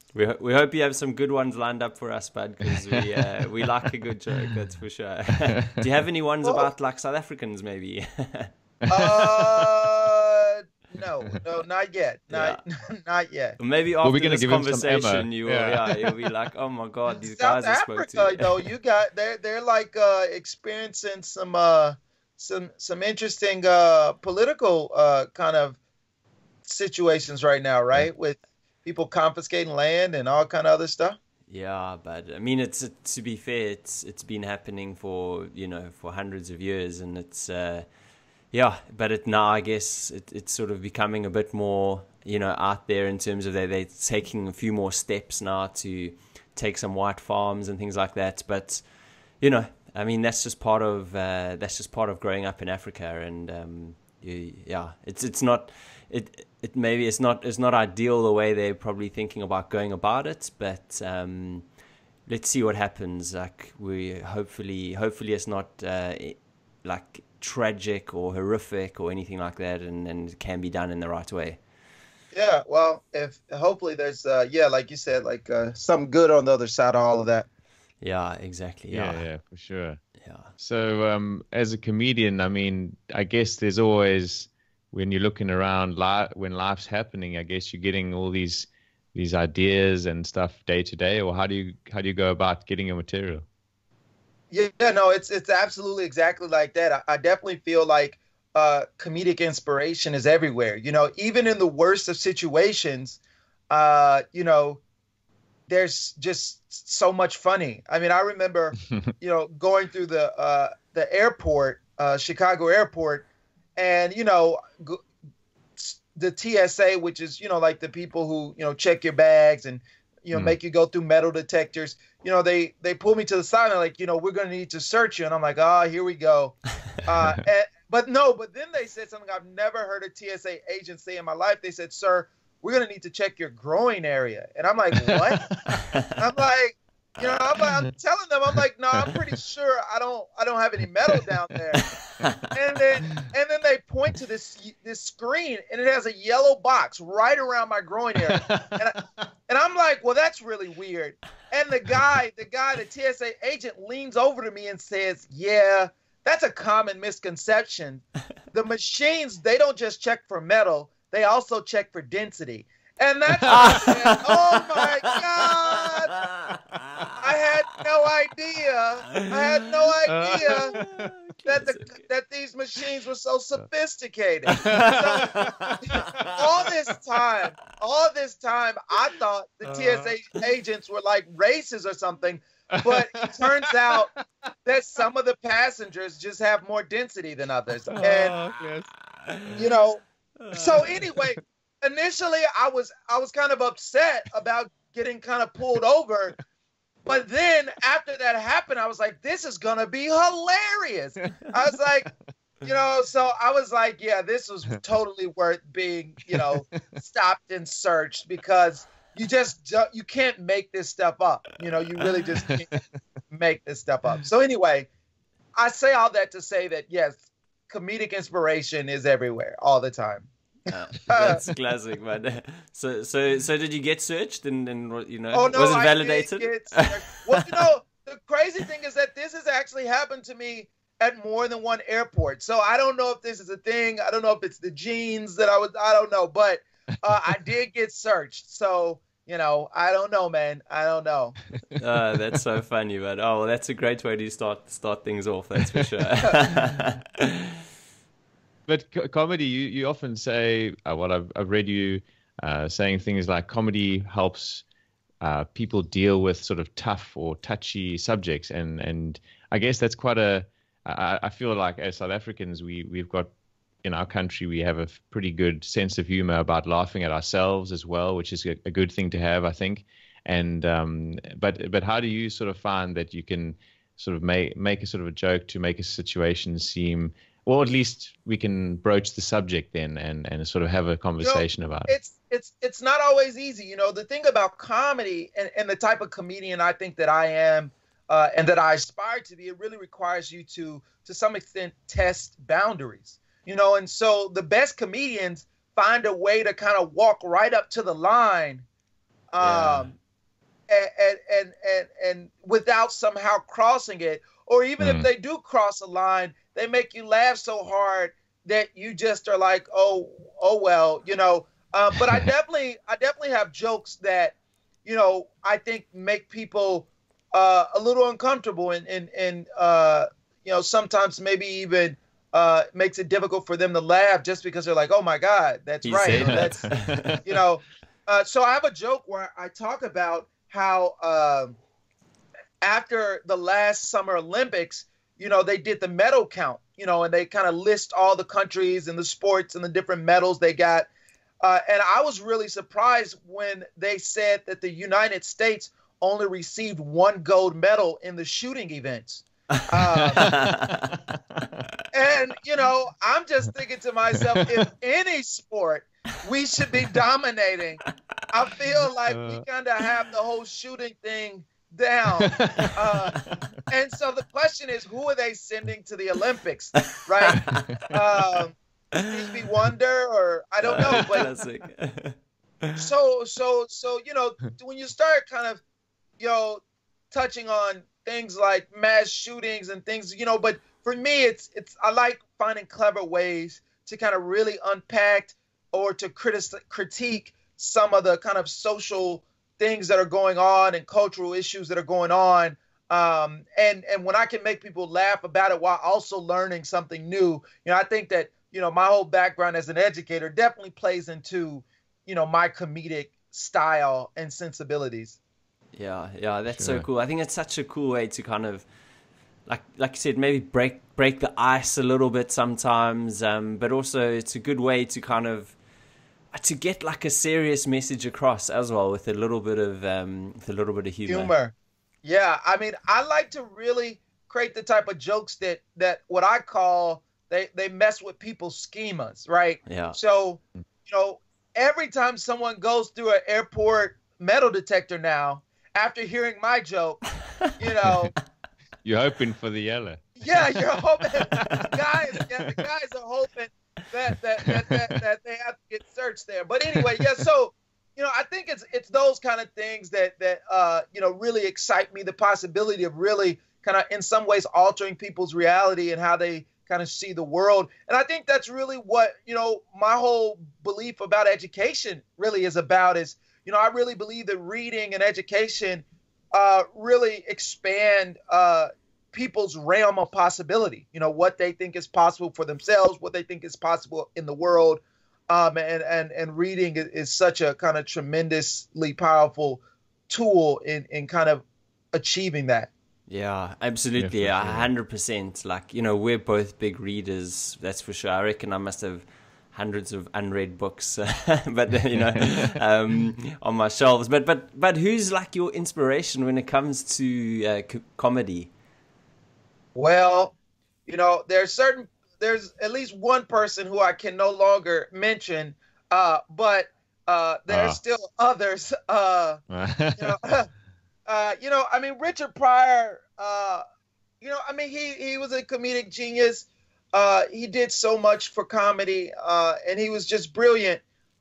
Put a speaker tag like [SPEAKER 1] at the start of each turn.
[SPEAKER 1] We, we hope you have some good ones lined up for us, bud, because we uh, we like a good joke, that's for sure. Do you have any ones well, about like South Africans, maybe?
[SPEAKER 2] uh, no, no, not yet, not yeah. not yet.
[SPEAKER 1] Maybe after well, this conversation, you will, yeah. yeah, you'll be like, oh my god, these
[SPEAKER 2] South
[SPEAKER 1] guys
[SPEAKER 2] Africa, spoke to. though, you got they're they're like uh, experiencing some uh some some interesting uh, political uh, kind of situations right now, right? With people confiscating land and all kind of other stuff.
[SPEAKER 1] Yeah, but I mean, it's to be fair, it's it's been happening for you know for hundreds of years, and it's uh, yeah, but it now I guess it, it's sort of becoming a bit more you know out there in terms of they they're taking a few more steps now to take some white farms and things like that, but you know I mean, that's just part of uh, that's just part of growing up in Africa, and um, you, yeah, it's it's not it it maybe it's not it's not ideal the way they're probably thinking about going about it, but um, let's see what happens. Like we hopefully hopefully it's not uh, like tragic or horrific or anything like that, and and can be done in the right way.
[SPEAKER 2] Yeah, well, if hopefully there's uh, yeah, like you said, like uh, some good on the other side of all of that.
[SPEAKER 1] Yeah, exactly. Yeah,
[SPEAKER 3] yeah, yeah for sure.
[SPEAKER 1] Yeah.
[SPEAKER 3] So, um, as a comedian, I mean, I guess there's always when you're looking around, li- when life's happening, I guess you're getting all these these ideas and stuff day to day, or how do you how do you go about getting your material?
[SPEAKER 2] Yeah, no, it's it's absolutely exactly like that. I, I definitely feel like uh, comedic inspiration is everywhere. You know, even in the worst of situations, uh, you know, there's just so much funny. I mean, I remember, you know, going through the uh, the airport, uh, Chicago airport, and you know, the TSA, which is you know like the people who you know check your bags and you know mm. make you go through metal detectors. You know, they they pull me to the side and like, you know, we're gonna need to search you, and I'm like, ah, oh, here we go. Uh, and, but no, but then they said something I've never heard a TSA agent say in my life. They said, sir we're gonna need to check your groin area. And I'm like, what? I'm like, you know, I'm, like, I'm, telling them, I'm like, no, I'm pretty sure I don't, I don't have any metal down there. and then, and then they point to this this screen, and it has a yellow box right around my groin area. And, I, and I'm like, well, that's really weird. And the guy, the guy, the TSA agent leans over to me and says, yeah, that's a common misconception. The machines, they don't just check for metal they also check for density. And that's oh my God. I had no idea. I had no idea that the, that these machines were so sophisticated. So, all this time, all this time, I thought the TSA agents were like races or something. But it turns out that some of the passengers just have more density than others. And, oh, you know, so anyway, initially I was I was kind of upset about getting kind of pulled over. But then after that happened, I was like, this is gonna be hilarious. I was like, you know, so I was like, yeah, this was totally worth being, you know, stopped and searched because you just you can't make this stuff up. You know, you really just can't make this stuff up. So anyway, I say all that to say that yes, comedic inspiration is everywhere all the time.
[SPEAKER 1] Uh, that's classic, man. So, so, so, did you get searched and, and you know, oh, no, was it validated?
[SPEAKER 2] well, you know, the crazy thing is that this has actually happened to me at more than one airport. So I don't know if this is a thing. I don't know if it's the genes that I was. I don't know, but uh, I did get searched. So you know, I don't know, man. I don't know.
[SPEAKER 1] uh, that's so funny, but oh, well, that's a great way to start start things off. That's for sure.
[SPEAKER 3] But co- comedy, you, you often say, uh, well, I've, I've read you uh, saying things like comedy helps uh, people deal with sort of tough or touchy subjects, and and I guess that's quite a. I, I feel like as South Africans, we we've got in our country we have a pretty good sense of humor about laughing at ourselves as well, which is a, a good thing to have, I think. And um, but but how do you sort of find that you can sort of make make a sort of a joke to make a situation seem or at least we can broach the subject then and, and sort of have a conversation
[SPEAKER 2] you
[SPEAKER 3] know, about
[SPEAKER 2] it. It's it's it's not always easy. You know, the thing about comedy and, and the type of comedian I think that I am uh, and that I aspire to be, it really requires you to to some extent test boundaries. You know, and so the best comedians find a way to kind of walk right up to the line. Um yeah. and, and and and without somehow crossing it. Or even mm. if hmm. they do cross a line, they make you laugh so hard that you just are like, oh, oh well, you know. Uh, but I definitely, I definitely have jokes that, you know, I think make people uh, a little uncomfortable and and and uh, you know sometimes maybe even uh, makes it difficult for them to laugh just because they're like, oh my god, that's
[SPEAKER 1] he
[SPEAKER 2] right,
[SPEAKER 1] that.
[SPEAKER 2] that's you know. Uh, so I have a joke where I talk about how um, after the last Summer Olympics, you know, they did the medal count, you know, and they kind of list all the countries and the sports and the different medals they got. Uh, and I was really surprised when they said that the United States only received one gold medal in the shooting events. Uh, and, you know, I'm just thinking to myself, if any sport we should be dominating, I feel like we uh. kind of have the whole shooting thing down. Uh, and so the question is, who are they sending to the Olympics, right? Um, Stevie Wonder, or I don't know, but so so so you know when you start kind of you know touching on things like mass shootings and things, you know, but for me, it's it's I like finding clever ways to kind of really unpack or to critic critique some of the kind of social things that are going on and cultural issues that are going on. Um, and and when I can make people laugh about it while also learning something new, you know, I think that you know my whole background as an educator definitely plays into you know my comedic style and sensibilities.
[SPEAKER 1] Yeah, yeah, that's sure. so cool. I think it's such a cool way to kind of like like you said, maybe break break the ice a little bit sometimes, um, but also it's a good way to kind of to get like a serious message across as well with a little bit of um, with a little bit of humor.
[SPEAKER 2] Humor, yeah. I mean, I like to really create the type of jokes that that what I call they they mess with people's schemas, right?
[SPEAKER 1] Yeah.
[SPEAKER 2] So you know, every time someone goes through an airport metal detector now, after hearing my joke, you know,
[SPEAKER 3] you're hoping for the yellow.
[SPEAKER 2] Yeah, you're hoping. guys, yeah, the guys are hoping that that, that that that they have to get searched there. But anyway, yeah. So you know, I think it's it's those kind of things that that uh, you know really excite me. The possibility of really kind of in some ways altering people's reality and how they kind of see the world. And I think that's really what you know my whole belief about education really is about. Is you know I really believe that reading and education uh, really expand uh, people's realm of possibility. You know what they think is possible for themselves, what they think is possible in the world, um, and and and reading is such a kind of tremendously powerful tool in in kind of achieving that.
[SPEAKER 1] Yeah, absolutely, a hundred percent. Like you know, we're both big readers. That's for sure. I reckon I must have hundreds of unread books, but you know, um, on my shelves. But but but who's like your inspiration when it comes to uh, c- comedy?
[SPEAKER 2] Well, you know, there's certain there's at least one person who I can no longer mention, uh, but uh, there's uh. still others. Uh, you, know, uh, you know, I mean, Richard Pryor. Uh, you know, I mean, he he was a comedic genius. Uh, he did so much for comedy, uh, and he was just brilliant.